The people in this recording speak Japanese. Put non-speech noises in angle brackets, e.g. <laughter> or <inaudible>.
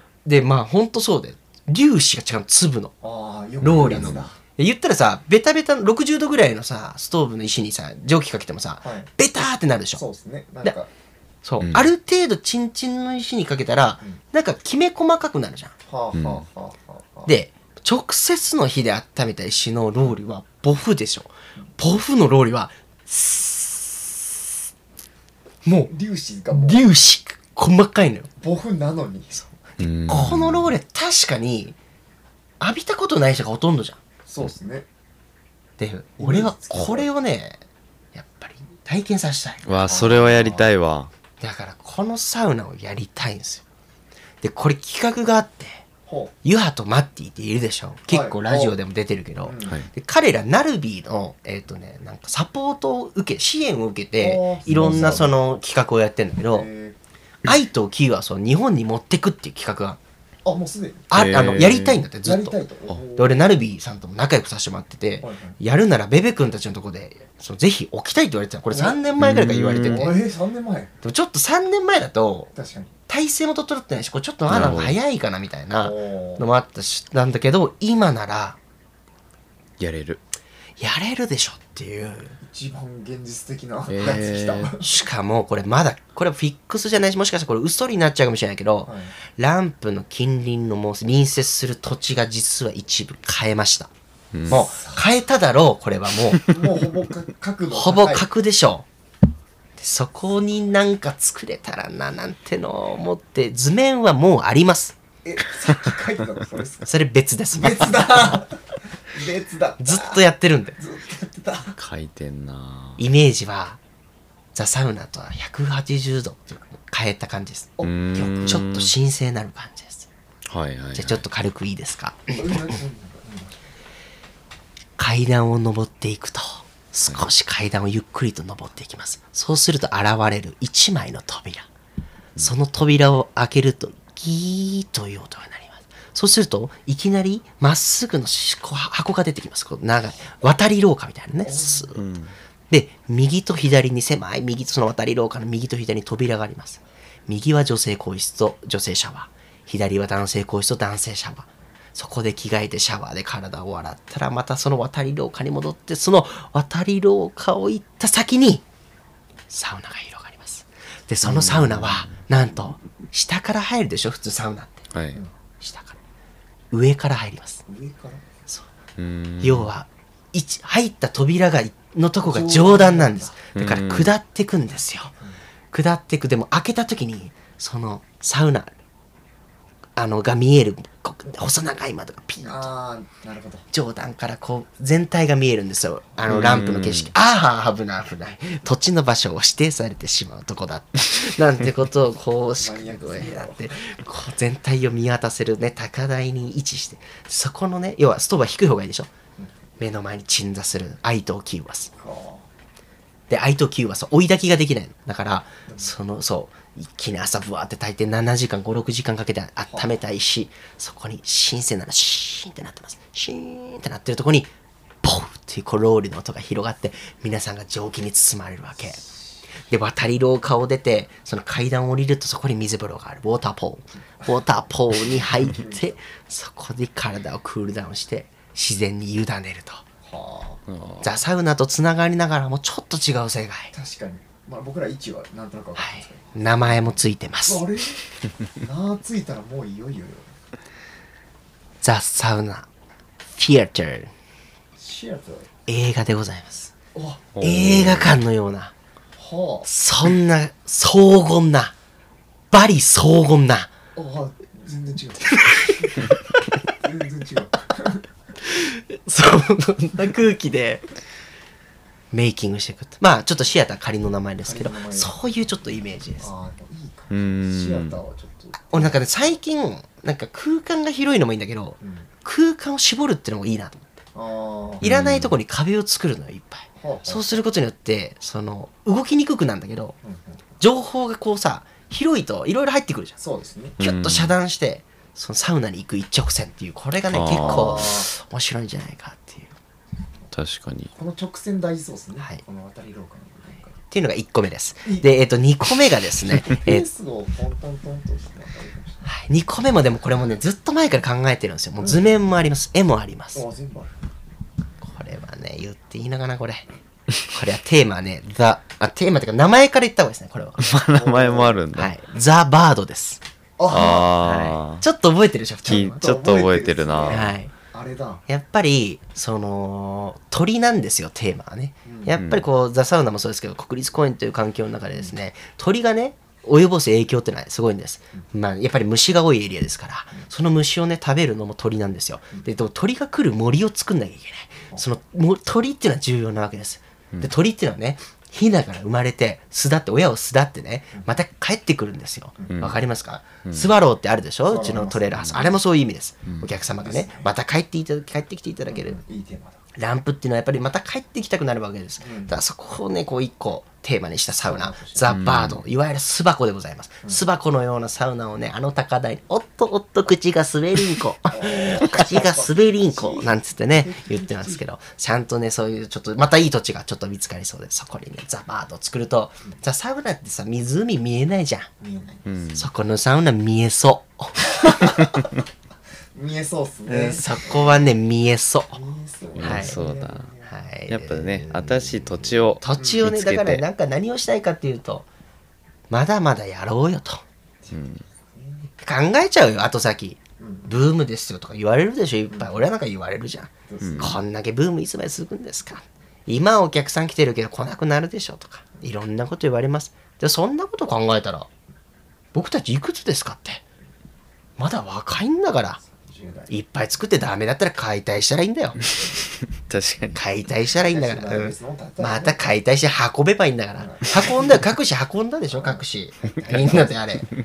でまあ本当そうで粒子が違うの粒のああよくローあるリーやのつだで言ったらさベタベタの60度ぐらいのさストーブの石にさ蒸気かけてもさ、はいベターってなるでしょそうですねなんかそう、うんある程度チンチンの石にかけたら、うんなんかきめ細かくなるじゃんはあはあはあはあはあで直接の火で温めた石のローリはボフでしょボフのローリはスーも粒子がうもう粒子細かいのよ、ボフなのにうんこのローリは確かに浴びたことない人がほとんどじゃんそうですねで俺はこれをねやっぱり体験させたいわそれはやりたいわだからこのサウナをやりたいんですよでこれ企画があってほユハとマッティっているでしょ結構ラジオでも出てるけど、ううんはいで彼らナルビーの、えっとね、なんかサポートを受け支援を受けてあーいろんなそその企画をやってんだけどえ「愛とキーはその日本に持ってく」っていう企画がーあもうすでにあ,、へーあのやりたいんだってずやっりとたいとで俺ナルビーさんとも仲良くさせてもらってて、はいはやるならベベ君たちのとこでそのぜひ置きたいって言われてたこれ3年前ぐらいから言われててえでー、3年前もちょっと3年前だと確かに体勢も整ってないしこれちょっとあなんか早いかなみたいなおーのもあったしなんだけど今ならやれるやれるでしょっていう。一番現実的なやつえ来た、ーしかもこれまだこれフィックスじゃないしもしかしたらこれ嘘になっちゃうかもしれないけど、はいランプの近隣のもう隣接する土地が実は一部変えました、うんもう変えただろうこれはもうもうほぼか角 <laughs> 度ほぼ高い格でしょうでそこになんか作れたらななんてのを思って図面はもうありますえさっき書いてたのそれ <laughs> っすかそれ別です別だ別だずっとやってるんでずっとやってた書いてんなイメージはザ・サウナとは180度変えた感じですうーんちょっと神聖なる感じですはいはいはいじゃあちょっと軽くいいですか <laughs> うんうんうん階段を登っていくと少し階段をゆっくりと登っていきますそうすると現れる一枚の扉その扉を開けるとギーという音が鳴りますそうするといきなりまっすぐのしこ箱が出てきますこう長い渡り廊下みたいなねスーッとで右と左に狭い右とその渡り廊下の右と左に扉があります右は女性更衣室と女性シャワー左は男性更衣室と男性シャワーそこで着替えてシャワーで体を洗ったらまたその渡り廊下に戻ってその渡り廊下を行った先にサウナが広がりますでそのサウナはなんと下から入るでしょ普通サウナってはい下から上から入ります上からうん要は一入った扉がのとこが上段なんですだから下ってくんですよ下ってくでも開けた時にそのサウナあのが見えるこう細長い窓がピンとああなるほど上段からこう全体が見えるんですよあのランプの景色ああ危ない危ない土地の場所を指定されてしまうとこだったなんてことをこうしマニアックすぎるだってこう全体を見渡せるね高台に位置してそこのね要はストーブは低い方がいいでしょ目の前に鎮座する愛とキーワスこで愛とキーワスは追い炊きができないのだからそのそう一気に朝ぶわーって炊いて7時間56時間かけて温めたいしそこに新鮮なのシーンってなってますシーンってなってるとこにポンっていうこうロールの音が広がって皆さんが蒸気に包まれるわけで渡り廊下を出てその階段を降りるとそこに水風呂があるウォーターポールウォーターポールに入ってそこで体をクールダウンして自然に委ねるとうはあザ・サウナとつながりながらもちょっと違う世界確かにまあ僕ら位置はなんとなく分かはるんいですけど、名前もついてますあれ <laughs> なあついたらもういよいよよザ・サウナフィアターシアトル映画でございますあ映画館のようなはそんな荘厳なバリ荘厳なああ全然違う全然違うそんな空気でメイキングしていくってまあちょっとシアター仮の名前ですけど仮の名前そういうちょっとイメージですああいいかうシアーんターはちょっと俺なんかね最近なんか空間が広いのもいいんだけど、うん空間を絞るってのもいいなと思ってあいらないとこに壁を作るのよいっぱい、あはあそうすることによってその動きにくくなんだけどうんうん情報がこうさ広いといろいろ入ってくるじゃんそうですねキュッと遮断して、そのサウナに行く一直線っていうこれがねあー結構面白いんじゃないかっていうっ確か <laughs> にこの直線大事そうですね、はいこの渡り廊下のなんかていうのが1個目ですいいでえっ、と2個目がですね、えペーースをトントントンとしてなんかあるかもしはい2個目もでもこれもねずっと前から考えてるんですよもう図面もあります絵もありまれすないあこあ全部あるれはね言っていいのかなこれこれはテーマねザあテーマっていうか名前から言った方がいいですねこれは名前もあるんだ、はいザ・バードです、ああはい、あ、ちょっと覚えてるでしょき2人ちょっと覚えてるな、はいあれだやっぱりその鳥なんですよテーマはねうんやっぱりこうザ・サウナもそうですけど国立公園という環境の中でですね鳥がね及ぼす影響ってのはすごいんです、まあ、やっぱり虫が多いエリアですからその虫をね食べるのも鳥なんですよででも鳥が来る森を作んなきゃいけないそのも鳥っていうのは重要なわけですで鳥っていうのはねヒナから生まれて巣立って親を巣立ってねまた帰ってくるんですよんわかりますか、スワローってあるでしょうちのトレーラーハウスあれもそういう意味です、お客様がねまた帰っていただ帰ってきていただける、いいテーマだランプっていうのはやっぱりまた帰ってきたくなるわけです。だからそこをね、こう一個テーマにしたサウナ、ザ・バード、いわゆる巣箱でございます。巣箱のようなサウナをね、あの高台に、おっとおっと口が滑りん <laughs> こ、口が滑りんこ、なんつってね、言ってますけど、ちゃんとね、そういうちょっと、またいい土地がちょっと見つかりそうで、そこにね、ザ・バードを作ると、ザ・サウナってさ、湖見えないじゃん。見えない、そこのサウナ見えそう。見えそうっすね、そこはね、見えそう。見えそうはいそうだはい。やっぱね新しい土地を土地をね見つけだてからなんか何をしたいかっていうとまだまだやろうよと、考えちゃうよ後先、ブームですよとか言われるでしょいっぱい、俺はなんか言われるじゃん、こんだけブームいつまで続くんですか今お客さん来てるけど来なくなるでしょとかいろんなこと言われますでそんなこと考えたら僕たちいくつですかってまだ若いんだから10代いっぱい作ってダメだったら解体したらいいんだよ確かに解体したらいいんだか解ら、う体したらいいんですもんだったらねまた解体して運べばいいんだから運んだよ各種運んだでしょ各種みんなであれ